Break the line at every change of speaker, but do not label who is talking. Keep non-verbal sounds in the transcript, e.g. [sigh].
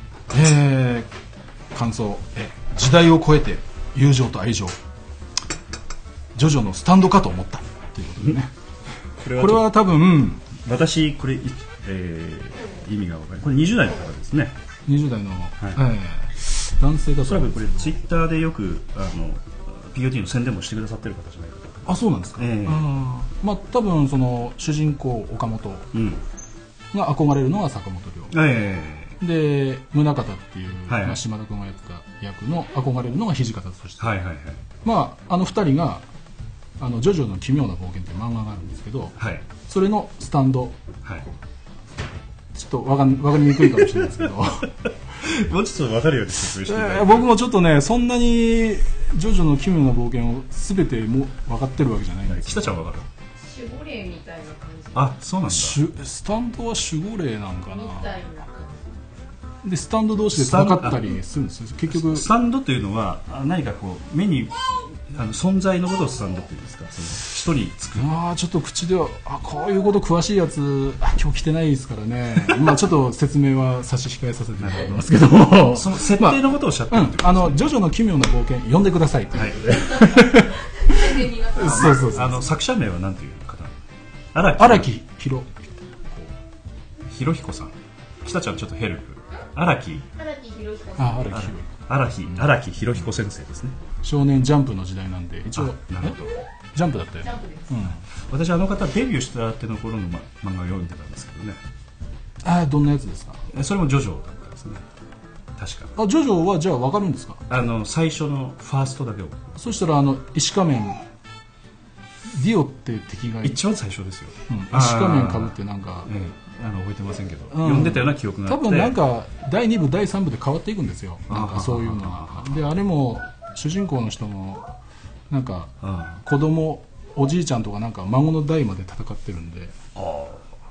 えー感想え時代を超えて友情と愛情ジョジョのスタンドかと思ったということでね
これ
これは多分
私これ、いえー、意味がわかる。これ20代の方ですね。
20代の、えー男性だ
おそ
と
ら
思
く
う
これツイッターでよくあの POD の宣伝もしてくださってる方じゃないかと。
あそうなんですか、
ええ
あーまあ多分その主人公岡本
うん。
が憧れるのは坂本龍
え
で宗像っていう、
はい
まあ、島田君がやってた役の憧れるのが土方として
ー、はいはいはい
まああの二人が「あのジョジョの奇妙な冒険」っていう漫画があるんですけど
はい
それのスタンド
はい。
ちょっとわかんわかりにくいかもしれないですけ
[laughs]
ど
もうちょっとわかるように説明していただい
え
て
ー [laughs] 僕もちょっとねそんなに「ジョジョの奇妙な冒険」を全てもう分かってるわけじゃないん
はい
です
北ちゃんわかる。
守護霊みたいな感じ
あ、そうなんだ。
しゅスタンドは守護霊なんか
みた
ない
な感
でスタンド同士で戦ったりするんですよ結局
スタンドというのはあ何かこう目にあの存在のことをスタンドっていうんですか。その一人つく。
あーちょっと口ではあこういうこと詳しいやつあ今日来てないですから [laughs] ねまあちょっと説明は差し控えさせていただきますけども
その設定
ま
のことをおっしゃって
あ
る
う
って
ん
こと、
あの「ジョジョの奇妙な冒険」読んでくださいっていう、
はい。
じ。苦手
そうそうそ
あ
う
の作者名はなんていう方荒木
荒木宏
博彦さん北ちゃんちょっとヘルプ荒木
原木博彦さん。
あ荒木宏
荒木荒木博彦先生ですね
少年ジャンプの時代なんで一応
あなるほど
えジャンプだったよ
ジ、ャンプです。
うん、
私あの方デビューしたての頃の、ま、漫画を読んでたんですけどね
あーどんなやつですか
えそれもジョジョだったんですね確か
あジョジョはじゃあ分かるんですか
あの最初のファーストだけを
そしたらあの石仮面ディオって敵がいて、
一番最初ですよ、
うん、
あー
石仮面かぶってなんか
ええあの覚えてませんけど、
ん
読んでたような記憶があ
多
って
分なんか第2部第3部で変わっていくんですよなん
あはは
かそういうのがであれも主人公の人もなんか
あ
子供おじいちゃんとかなんか孫の代まで戦ってるんで
あ